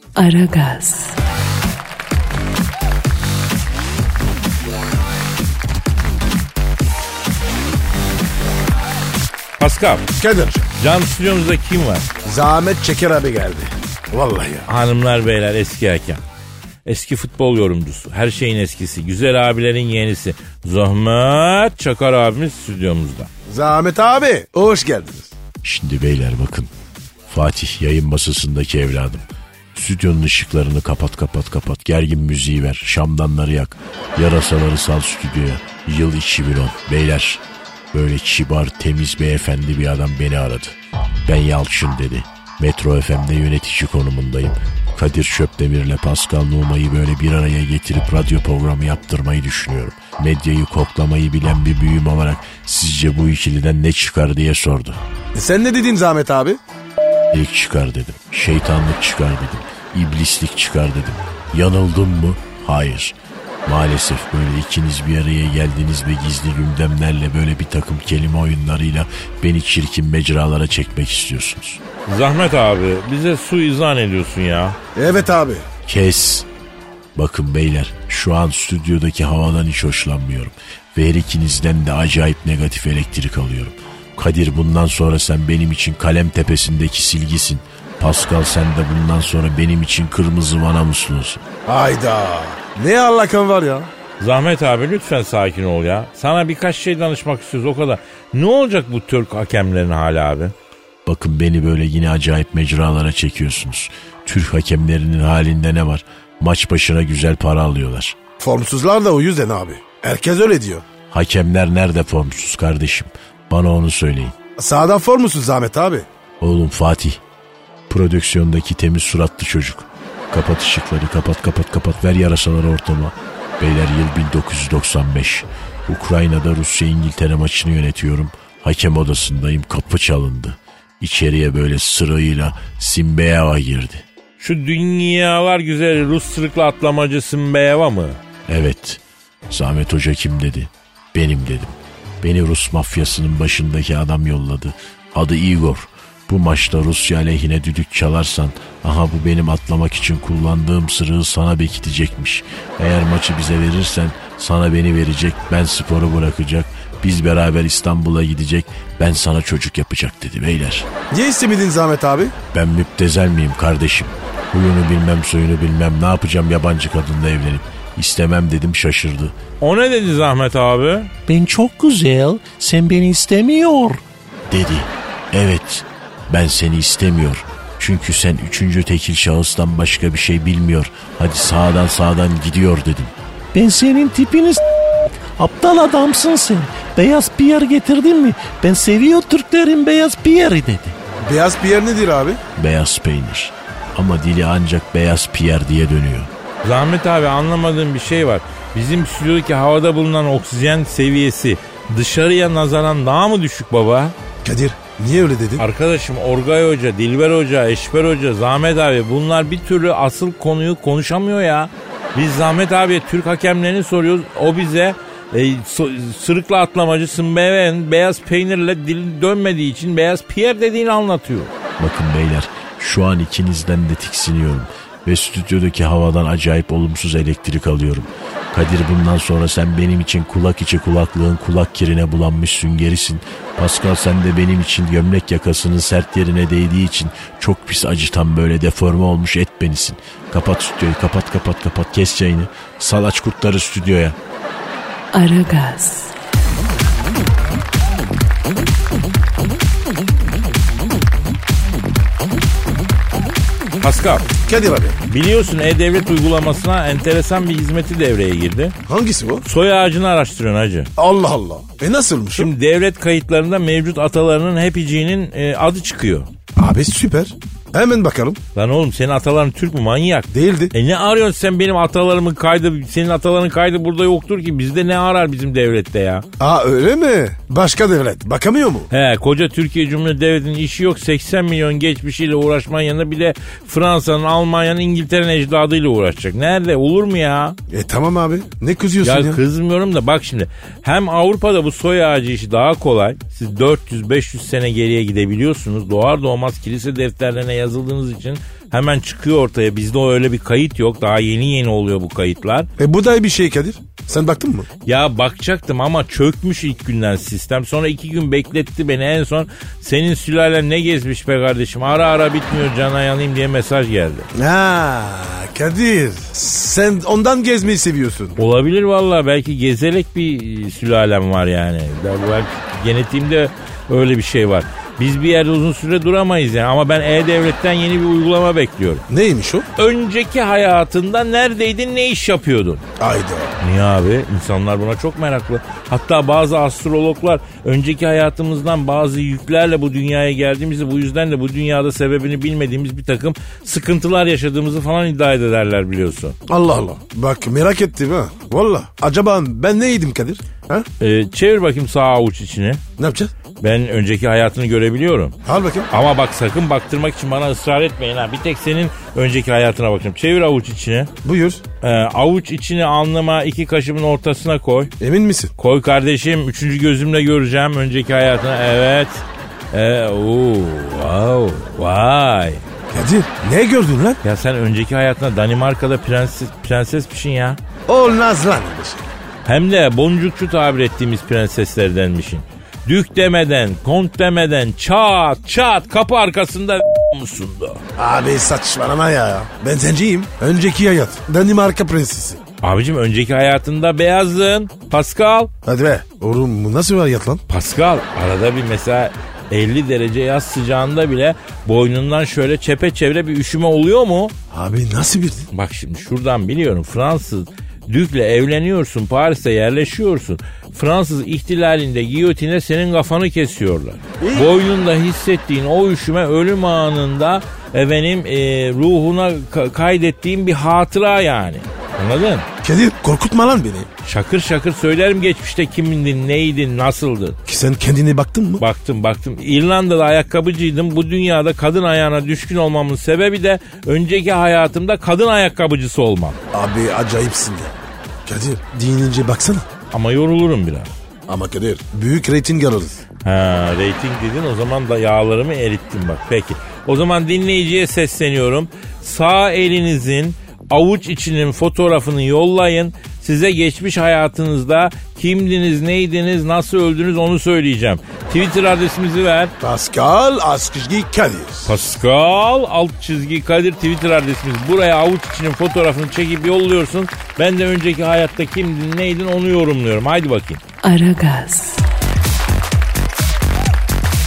Aragaz, Pascal, Kadir. cam stüdyomuzda kim var? Zahmet Çeker abi geldi. Vallahi ya. Hanımlar beyler eski hakem. Eski futbol yorumcusu. Her şeyin eskisi. Güzel abilerin yenisi. Zahmet Çakar abimiz stüdyomuzda. Zahmet abi. Hoş geldiniz. Şimdi beyler bakın. Fatih yayın masasındaki evladım. Stüdyonun ışıklarını kapat kapat kapat. Gergin müziği ver. Şamdanları yak. Yarasaları sal stüdyoya. Yıl 2010. Beyler böyle kibar temiz beyefendi bir adam beni aradı. Ben Yalçın dedi. Metro FM'de yönetici konumundayım. Kadir Şöpdemir'le Pascal Numa'yı böyle bir araya getirip radyo programı yaptırmayı düşünüyorum. Medyayı koklamayı bilen bir büyüm olarak sizce bu ikiliden ne çıkar diye sordu. E sen ne dedin Zahmet abi? İlk çıkar dedim. Şeytanlık çıkar dedim. İblislik çıkar dedim. Yanıldım mı? Hayır. Maalesef böyle ikiniz bir araya geldiniz ve gizli gündemlerle böyle bir takım kelime oyunlarıyla beni çirkin mecralara çekmek istiyorsunuz. Zahmet abi bize suizan ediyorsun ya. Evet abi. Kes. Bakın beyler şu an stüdyodaki havadan hiç hoşlanmıyorum. Ve her ikinizden de acayip negatif elektrik alıyorum. Kadir bundan sonra sen benim için kalem tepesindeki silgisin. Pascal sen de bundan sonra benim için kırmızı vana musunuz? Hayda. Ne allakan var ya? Zahmet abi lütfen sakin ol ya. Sana birkaç şey danışmak istiyoruz o kadar. Ne olacak bu Türk hakemlerin hali abi? Bakın beni böyle yine acayip mecralara çekiyorsunuz. Türk hakemlerinin halinde ne var? Maç başına güzel para alıyorlar. Formsuzlar da o yüzden abi. Herkes öyle diyor. Hakemler nerede formsuz kardeşim? Bana onu söyleyin. Sağdan formsuz Zahmet abi. Oğlum Fatih. Prodüksiyondaki temiz suratlı çocuk. Kapat ışıkları kapat kapat kapat ver yarasaları ortama. Beyler yıl 1995. Ukrayna'da Rusya İngiltere maçını yönetiyorum. Hakem odasındayım kapı çalındı. İçeriye böyle sırayla Simbeava girdi. Şu dünyalar güzeli Rus sırıklı atlamacı Simbeyeva mı? Evet. Zahmet Hoca kim dedi? Benim dedim. Beni Rus mafyasının başındaki adam yolladı. Adı Igor. Bu maçta Rusya lehine düdük çalarsan aha bu benim atlamak için kullandığım sırığı sana bekitecekmiş. Eğer maçı bize verirsen sana beni verecek ben sporu bırakacak biz beraber İstanbul'a gidecek ben sana çocuk yapacak dedi beyler. Niye istemedin Zahmet abi? Ben müptezel miyim kardeşim? Huyunu bilmem suyunu bilmem ne yapacağım yabancı kadınla evlenip. İstemem dedim şaşırdı. O ne dedi Zahmet abi? Ben çok güzel sen beni istemiyor dedi. Evet ben seni istemiyor. Çünkü sen üçüncü tekil şahıstan başka bir şey bilmiyor. Hadi sağdan sağdan gidiyor dedim. Ben senin tipiniz Aptal adamsın sen. Beyaz piyer getirdin mi? Ben seviyor Türklerin beyaz piyeri dedi. Beyaz Pierre nedir abi? Beyaz peynir. Ama dili ancak beyaz piyer diye dönüyor. Zahmet abi anlamadığım bir şey var. Bizim stüdyodaki havada bulunan oksijen seviyesi dışarıya nazaran daha mı düşük baba? Kadir niye öyle dedin? Arkadaşım Orgay Hoca, Dilber Hoca, Eşber Hoca, Zahmet abi bunlar bir türlü asıl konuyu konuşamıyor ya. Biz Zahmet abiye Türk hakemlerini soruyoruz. O bize e, so- sırıkla atlamacı Sımbeven beyaz peynirle dili dönmediği için beyaz Pierre dediğini anlatıyor. Bakın beyler şu an ikinizden de tiksiniyorum. Ve stüdyodaki havadan acayip olumsuz elektrik alıyorum. Kadir bundan sonra sen benim için kulak içi kulaklığın kulak kirine bulanmış süngerisin. Pascal sen de benim için gömlek yakasının sert yerine değdiği için çok pis acıtan böyle deforme olmuş et benisin. Kapat stüdyoyu kapat kapat kapat kes yayını. Salaç kurtları stüdyoya. Aragaz, Pascal Kadir abi biliyorsun E-Devlet uygulamasına enteresan bir hizmeti devreye girdi. hangisi bu? Soy ağacını araştırıyorsun hacı. Allah Allah. E nasılmış? o? Şimdi devlet kayıtlarında mevcut atalarının hepiciğinin e, adı çıkıyor. Abi süper. Hemen bakalım. Lan oğlum senin ataların Türk mü manyak? Değildi. E ne arıyorsun sen benim atalarımın kaydı, senin ataların kaydı burada yoktur ki bizde ne arar bizim devlette ya? Aa öyle mi? Başka devlet bakamıyor mu? He koca Türkiye Cumhuriyeti Devleti'nin işi yok 80 milyon geçmişiyle uğraşmanın yanında bir de Fransa'nın, Almanya'nın, İngiltere'nin ecdadıyla uğraşacak. Nerede olur mu ya? E tamam abi. Ne kızıyorsun Ya ya? kızmıyorum da bak şimdi hem Avrupa'da bu soy ağacı işi daha kolay. Siz 400-500 sene geriye gidebiliyorsunuz. Doğar doğmaz kilise defterlerine yazıldığınız için hemen çıkıyor ortaya. Bizde öyle bir kayıt yok. Daha yeni yeni oluyor bu kayıtlar. E bu da bir şey Kadir. Sen baktın mı? Ya bakacaktım ama çökmüş ilk günden sistem. Sonra iki gün bekletti beni. En son senin sülalen ne gezmiş be kardeşim. Ara ara bitmiyor cana yanayım diye mesaj geldi. Ha Kadir. Sen ondan gezmeyi seviyorsun. Olabilir valla belki gezelek bir e, sülalem var yani. Ben- Belki genetiğimde öyle bir şey var. Biz bir yerde uzun süre duramayız yani ama ben E-Devlet'ten yeni bir uygulama bekliyorum. Neymiş o? Önceki hayatında neredeydin ne iş yapıyordun? Ayda. Niye abi? İnsanlar buna çok meraklı. Hatta bazı astrologlar önceki hayatımızdan bazı yüklerle bu dünyaya geldiğimizi bu yüzden de bu dünyada sebebini bilmediğimiz bir takım sıkıntılar yaşadığımızı falan iddia ederler biliyorsun. Allah Allah. Bak merak ettim ha. Valla. Acaba ben neydim Kadir? Ha? Ee, çevir bakayım sağ avuç içini. Ne yapacağız? Ben önceki hayatını görebiliyorum. Al bakayım. Ama bak sakın baktırmak için bana ısrar etmeyin ha. Bir tek senin önceki hayatına bakacağım. Çevir avuç içini. Buyur. Ee, avuç içini alnıma iki kaşımın ortasına koy. Emin misin? Koy kardeşim. Üçüncü gözümle göreceğim önceki hayatını. Evet. Ee, oo, wow, vay. Kadir ne gördün lan? Ya sen önceki hayatına Danimarka'da prenses, prensesmişsin ya. Olmaz lan. Hem de boncukçu tabir ettiğimiz prenseslerdenmişin. Dük demeden, kont demeden çat çat kapı arkasında musundu. Abi saçmalama ya. Ben zenciyim. Önceki hayat. Danimarka prensesi. Abicim önceki hayatında beyazdın. Pascal. Hadi be. Oğlum bu nasıl var yat lan? Pascal arada bir mesela 50 derece yaz sıcağında bile boynundan şöyle çepeçevre bir üşüme oluyor mu? Abi nasıl bir... Bak şimdi şuradan biliyorum Fransız Dük'le evleniyorsun Paris'te yerleşiyorsun. Fransız ihtilalinde giyotine senin kafanı kesiyorlar. Boynunda hissettiğin o üşüme ölüm anında efendim e, ruhuna ka- kaydettiğin bir hatıra yani. Anladın? Kadir korkutma lan beni. Şakır şakır söylerim geçmişte kimindin, neydin, nasıldın. Ki sen kendine baktın mı? Baktım baktım. İrlanda'da ayakkabıcıydım. Bu dünyada kadın ayağına düşkün olmamın sebebi de önceki hayatımda kadın ayakkabıcısı olmam. Abi acayipsin ya. Kadir dinince baksana. Ama yorulurum biraz. Ama Kadir büyük reyting alırız. Ha, reyting dedin o zaman da yağlarımı erittim bak. Peki. O zaman dinleyiciye sesleniyorum. Sağ elinizin avuç içinin fotoğrafını yollayın. Size geçmiş hayatınızda kimdiniz, neydiniz, nasıl öldünüz onu söyleyeceğim. Twitter adresimizi ver. Pascal Askışgi Kadir. Pascal alt çizgi Kadir Twitter adresimiz. Buraya avuç içinin fotoğrafını çekip yolluyorsun. Ben de önceki hayatta kimdin neydin onu yorumluyorum. Haydi bakayım. Aragaz,